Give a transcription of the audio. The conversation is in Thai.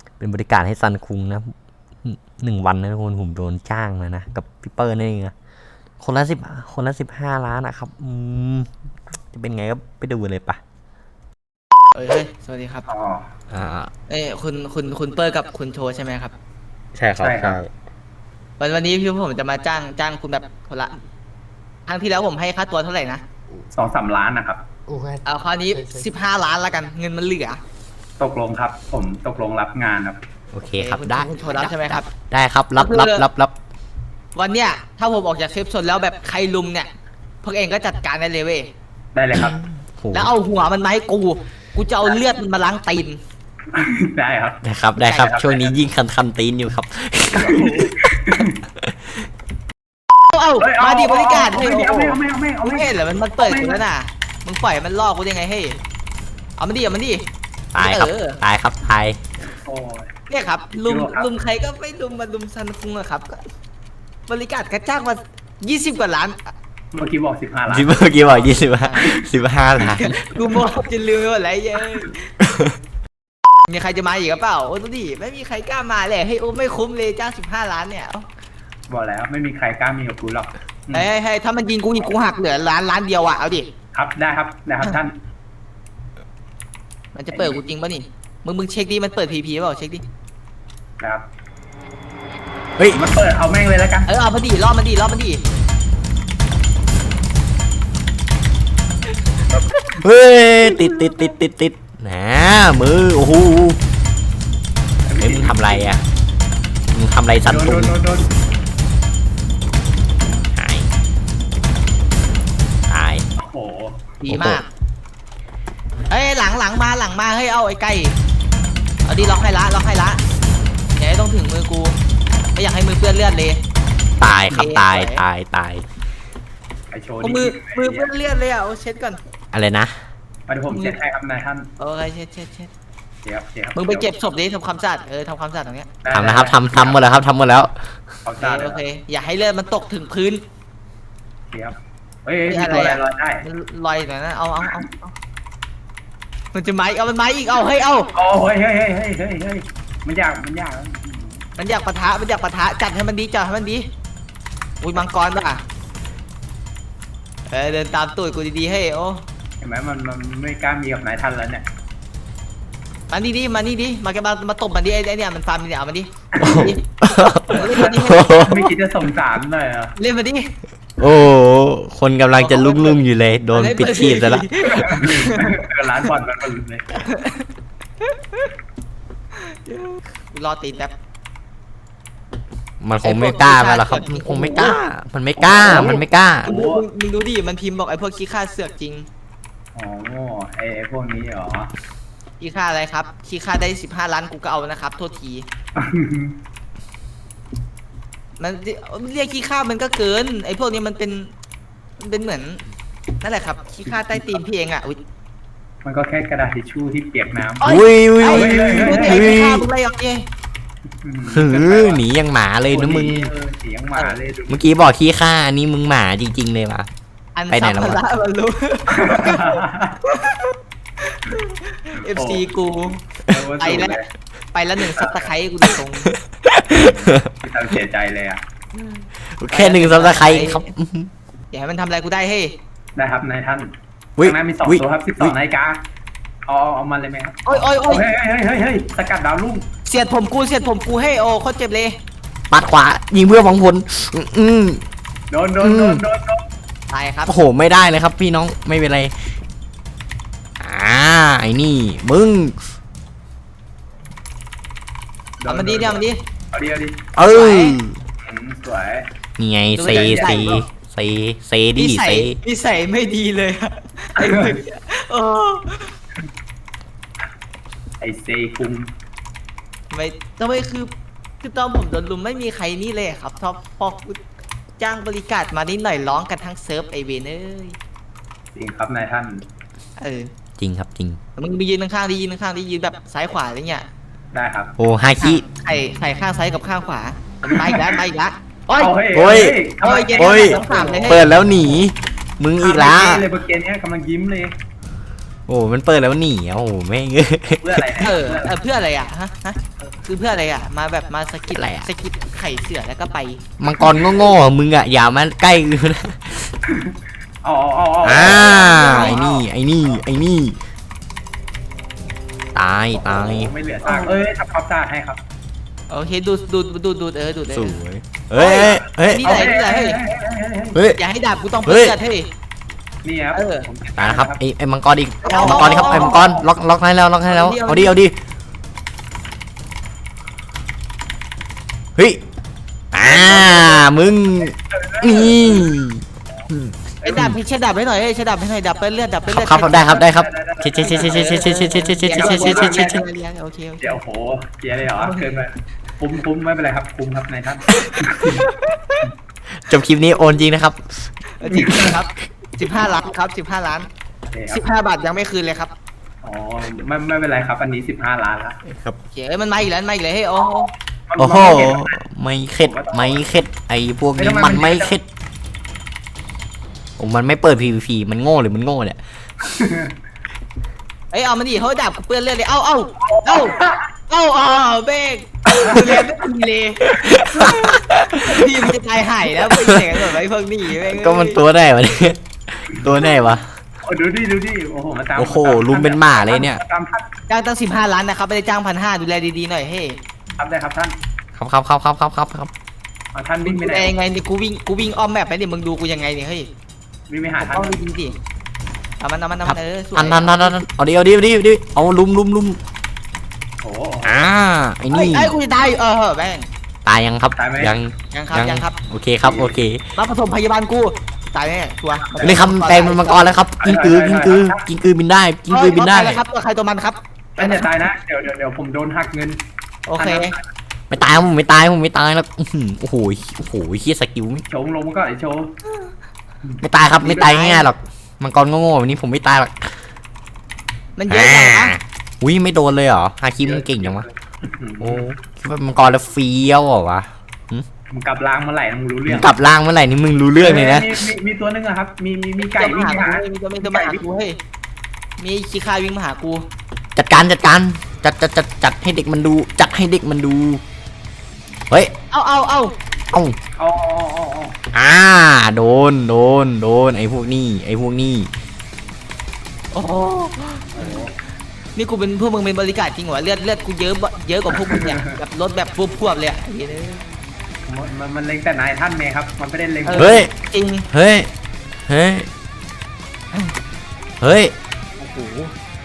เป็นบริการให้ซันคุงนะหนึ่งวันนะทุกคนผมโดนจ้างมานะ กับพี่เปิ้ลนี่เองนะคนละสิบคนละสิบห้าล้านนะครับ อืม จะเป็นไงก็ไปดูเลยปะเอ้ยเฮ้ยสวัสดีครับอ๋ออ่าเอ้ยคุณคุณคุณเปอร์กับคุณโชว์ใช่ไหมครับ ใช่ครับใช่ครับวันวันนี้พี่ผมจะมาจ้างจ้างคุณแบบคนละครั้งที่แล้วผมให้ค่าตัวเท่าไหร่นะสองสามล้านนะครับ เอาคราวนี้สิบห้าล้านละกันเงินมันเหลือตกลงครับ ผมตกลงรับงานครับ โอเคครับณได้คุณโชว์รับใช่ไหมครับ ได้ครับรับรับรับรับวันเนี้ยถ้าผมออกจากเซฟโซนแล้วแบบใครลุมเนี่ยพวกเองก็จัดการได้เลยเว้ยได้เลยครับ โหแล้วเอาหัวมันมาให้กู กูจะเอาเลือดมันมาล้างตีน ได้ครับ ได้ครับได้ครับได้ครับช่วงนี้ยิ่งคันคันตีนอยู่ครับ เอาเฮ้ยมาดิบริการเอาเฮ้ยไม่โอ้เอาโหไม่เอาไม่เอาไม่เอามึงไม่ เห็นเหรอมันมันเปิดกูแล้วน่ะ มึงปล่อยมันลอกกูได้ไงเฮ้ยเอามันดิเอามันดิตายครับ เออตายครับตายโอ้ย เนี่ยครับลุมเยอะครับ ลุมใครก็ไม่ลุมมาลุมซันฟุงอะครับก็บริการกระจ้างมา20 กว่าล้าน เมื่อกี้บอกสิบห้าล้านที่เมื่อกี้บอกยี่สิบห้าสิบห้าล้านกูมองจะลืมไปหมดแล้วเย้ยมีใครจะมาอีกหรือเปล่าโอ้ดูดิไม่มีใครกล้ามาเลยเฮ้ยโอ้ไม่คุ้มเลยจ้าง15ล้านเนี่ยเอ้าบอกแล้วไม่มีใครกล้ามีกับกูหรอกอืมเฮ้ยเฮ้ยถ้ามันยิงกูอีกกูหักเหลือล้านล้านเดียวอะเอาดิ ครับได้ครับได้ครับท่าน มันจะเปิดกูจริงป่ะนี่ มึงมึงเช็คดิ มันเปิดพีพีเปล่าเช็คดิ นะครับเฮ้ย มันเปิดเอาแม่งเลยแล้วกัน เออเอามาดิรอบมันดิรอบมันดิเฮ้ย ติดติดติดติดติดนะมือ โอ้โหเฮ้ยมึงทำอะไรอะ มึงทำอะไรสันโดนตุโดงนโดนโดน ดีมากเฮ้ยหลังหลังมาหลังมาเฮ้ยเอาไอ้ไก่เอาดิล็อกให้ละล็อกให้ละอย่าให้ต้องถึงมือกูไม่อยากให้มือเปื้อนเลือดเลย ตายครับตายเอ๊ะตายตายไอโชว์เอามือมือเปื้อนเลือดเลยอะเอาเช็ดก่อนอะไรนะมาเดี๋ยวผมเช็ดให้ครับนายท่านโอเคเช็ดเช็ดเช็ดเดี๋ยวเดี๋ยวมึงไปเก็บศพดิทำความสะอาดเออทำความสะอาดตรงเนี้ยได้ทำนะครับทำทำหมดแล้วครับทำหมดแล้วเอาโอเคจ้าโอเคอย่าให้เลือดมันตกถึงพื้นเดี๋ยว เฮ้ยมีตัวอะไรลอยได้มันลอยหน่อยนะเอาเอาเอาเอามันจะไม้เอามันไม้อีกเอาเฮ้ยเอาโอ้เฮ้ยเฮ้ยเฮ้ยเฮ้ยเฮ้ยเฮ้ยมันยากมันยากมันอยากปะทะมันอยากปะทะจัดให้มันดีจัดให้มันดีอุ้ยมังกรป่ะเออเดินตามตูดกูดีๆให้โอ้เห็นไหมมันมันไม่กล้ามีกับนายท่านแล้วเนี่ยมานี่ดิมานี่ดิมาแกมามาตบมันดิไอ้ไอ้เนี่ยมันฟาร์มเนี่ยเอามาดิไม่คิดจะสงสารเลยเหรอะเล่นมาดิ โอ้โหคนกำลังจะลุ่มๆอยู่เลย โดนปิดชีพซะละร้านบอลมันมันเลยกูรอตีนแป๊บมันคงไม่กล้ามาหรอกครับมันคงไม่กล้า มันไม่กล้า มันไม่กล้า มึงดูมึงดูดิ มันพิมพ์บอกไอ้พวกขี้ข้าเสือกจริง อ๋อไอ้ไอ้พวกนี้เหรอขี้ข้าอะไรครับขี้ข้าได้สิบห้าล้านกูก็เอานะครับ โทษที มันเรียกขี้ข้ามันก็เกิน ไอ้พวกนี้มันเป็นมันเป็นเหมือนนั่นแหละครับขี้ข้าใต้ตีนพี่เองอะอุ๊ยมันก็แค่กระดาษทิชชู่ที่เปียกน้เอ้อุ้ยอุ้ยเอ้อุ้ยดูดิไอ้ขี้ข้ามึงอะไรอะเอ้ำหือหนีอย่างหมาเลยนะมึงเออเสียงหมาเลยดูเมื่อกี้บอกขี้ข้าอันนี้มึงหมาจริงๆเลยว่ะอันไปไหนสัมแล้ววะภาระมันรู้ FC กูไปแล้ว ไปแล้วหนึ่งซับตะไคร้กูจะส่งทำเสียใจเลยอะแค่หนึ่งซับสไครต์ครับอย่าให้มันทำอะไรกูได้เฮ้ยได้ครับนายท่านอุ๊ยข้างหน้ามีสองอุ๊ยตัวครับสิบสองนาฬิกาเอาเอาเอามันเลยไหมครับโอ้ยโอ้ยโอ้ยเฮ้ยเฮ้ยเฮ้ยเฮ้ยสกัดดาวรุ่งเสียดผมกูเสียดผมกูให้โอ้โคตรเจ็บเลยปัดขวายิงเพื่อหวังผลอืมโดนโดนโดนโดนโดนตายครับโอ้โหไม่ได้เลยครับ พี่น้องไม่เป็นไรอ่าไอ้นี่มึง เอามันดีเนี่ยเอามันดี เอาดีเอาดีเอออืมสวย นี่ไงดูเซใหญ่เซใหญ่เซเซดีนิสัเซยนิสัยไม่ดีเลยอะไอ้เว้ยโอ้ไอเซคุงไม่ทำไมคือคือตอนผมโดนลุมไม่มีใครนี่เลยอะครับท็อปพอกูจ้างบริการมานิดหน่อยร้องกันทั้งเซิร์ฟไอเวนเอ้ยจริงครับนายท่าน เออจริงครับจริงมึงไปยืนข้างๆดิยืนข้างๆดิยืนแบบซ้ายขวาอะไรเงี้ย ได้ครับโอ้ฮาคิไข่ไข่ข้างซ้ายกับข้างขวามันมาอีกแล้วมาอีกแล้วโอ้ยเอาเฮ้ยโอ้ยโอ้ยเย็นโอ้ย สองสามเลยเปิดแล้วหนี มึงอีกแล้วเลยเมื่อกี้เนี้ยกำลังยิ้มเลย โอ้มันเปิดแล้วหนีอะโอ้แม่งเพื่ออะไรนะเออเออเพื่ออะไรอะฮะฮะคือเพื่ออะไรอะ มาแบบมาสะกิดอะไรอะ สะกิดไข่เสือแล้วก็ไปมังกรโง่ๆอะมึงอะอย่ามาใกล้กูนะอ๋ออ๋ออ๋ออ่าไอ้นี่ไอ้นี่ไอ้นี่ ตายตายไม่เหลือซากเอ้ยทำความสะอาดให้ครับโอเคดูดดูดดูดดูดเออดูดเอสอวยเฮ้ยเฮ้ยนี่ไหนนี่ไหนเฮ้ยเฮ้ย อย่าให้ดาบกูต้องเฮ้เปิยดเฮ้ย นี่ครับเออ ผมจัดตายกานะครับไอ้ไอ้มังกรอีกเอามังกรอีกครับไอ้มังกรล็อกล็อกให้แล้วล็อกให้แล้วเอาเอาดิ ดิเอาดิเฮ้ยอ่ามึงนี่ไอ้ดาบพี่ใช้ดาบให้หน่อยเฮ้ยใช้ดาบให้หน่อยดาบเปื้อนเลือดดาบเปื้อนครัเลืบอดครับได้ครับได้ครับเช็ดเช็ดเช็ดเช็ดเช็ดเช็ดเช็ดเช็ดเช็ดเช็ดเช็ดเช็ดเช็ดเช็ดเช็ดเช็ดเลี้ยงโอเคโอเคเดี๋ยวโหเสียเลยเหรอเกินไปคุ้มคุ้มไม่เป็นไรครับคุ้มครับนายท่านจบคลิปนี้โอนจริงนะครับจริงครับสิบห้าล้านครับสิบห้าล้านสิบห้าบาทยังไม่คืนเลยครับอ๋อไม่ไม่เป็นไรครับ อันนี้สิบห้าล้านละครับเคเอ้ยมันมาอีกแล้วมันมาอีกแล้วเฮ้ยโอ้โหโอ้โหไม่เข็ดไม่เข็ดไอ้พวกนี้มันไม่เข็ดโอ้มันไม่เปิด PVP มันโง่หรือมันโง่เนี่ย เอ้ยเอามันดิเขาดาบกูเปื้อนเลือดเลย เอ้าเอ้าเอ้าเอ้าอ๋อเบกเรียนไม่ดีเลยพี่มันจะตายหายแล้วไปเสียงแบบไอ้พวกนี้แงก็มันตัวได้วะเนี่ยตัวได้วะ โอ้ดูดิดูดิโอ้โหมาตามโอ้โหมาตามลุมเป็นหมาเลยเนี่ย ตามท่านจ้างตั้งสิบห้าล้านนะครับไม่ได้จ้างพันห้าดูแลดีๆหน่อยเฮ้ยครับได้ครับท่านครับครับครับครับครับครับครับเอาท่านวิ่งไปดูไหนแลยังไงนี่กูวิ่งกูวิ่งอ้อมแมปไปดิมึงดูกูยังไงเนี่ยเฮ้ยวิ่งไปหาท่าน ต้องดีๆดิ เอามันเอามันเอามันเออสวยอันนั้นอันนั้นเอาดิเอาดิเอาดิเอาดิเอาลุมลุมลุมโอ้โหอ่าไอ้เฮ้ยนี่ไอ้ยกูจะตายเออแม่งตายยังครับตายไหมยังยังครับยังครับโอเคครับโอเคมาผสมพยาบาลกูตายแน่ชัวร์นี่คำแปลงเป็นมังกรแล้วครับกินกือกินกือกินกือบินได้กินกือบินได้เาปแล้วครับตัวใครตัวมันครับท่านอย่าตายนะ เดี๋ยวเดี๋ยวเดี๋ยวผมโดนหักเงิน โอเคไม่ตายผมไม่ตายผมไม่ตายแล้วอื้อหือโอ้โหโอ้โหเฮียสกิลไม่โชงลงก็ไอโชว์ไม่ตายครับไม่ตายง่ายๆหรอก มังกรโง่ๆแบบนี้ผมไม่ตายหรอกมันเยอะจังอ่านะอุ้ยไม่โดนเลยเหรอฮาคิมันเก่งจังวะโอ้คิดว่ามังกรแล้วเฟี้ยวเหรอวะมึงกลับล้างเมื่อไหร่มึงรู้มึเรื่องงกลับล่างเมื่อไหร่นี่มึงรู้เรื่องเลยนะมีมีมีตัวนึงอะครับ มีมีมีไก่ตัววิ่งมาไปหาหากูมีตัวมีตัวมาหากูเฮ้ยมีขี้ข้าวิ่งมาหากู จัดการจัดการจัดจัดจัดจัดให้เด็กมันดูจัดให้เด็กมันดู เฮ้ย เอาเอาเอาเอ้าอ๋ออ๋ออ๋อ อ๋ออ่าโดนโดนโดนไอ้พวกนี้ไอ้พวกนี้โอ้โหนี่กูเป็นพวกมึงเป็นบริการจริงเหรอเลือดเลือดกูเยอะบ่เยอะกว่าพวกมึงเนี่ยแบบรถแบบพวบๆเลยอะเหี้ยมันมันมันเล็งแต่นายท่านไงครับ มันไม่ได้เล็งเออเฮ้ยจริงเฮ้ยเฮ้ยเฮ้ยโอ้โห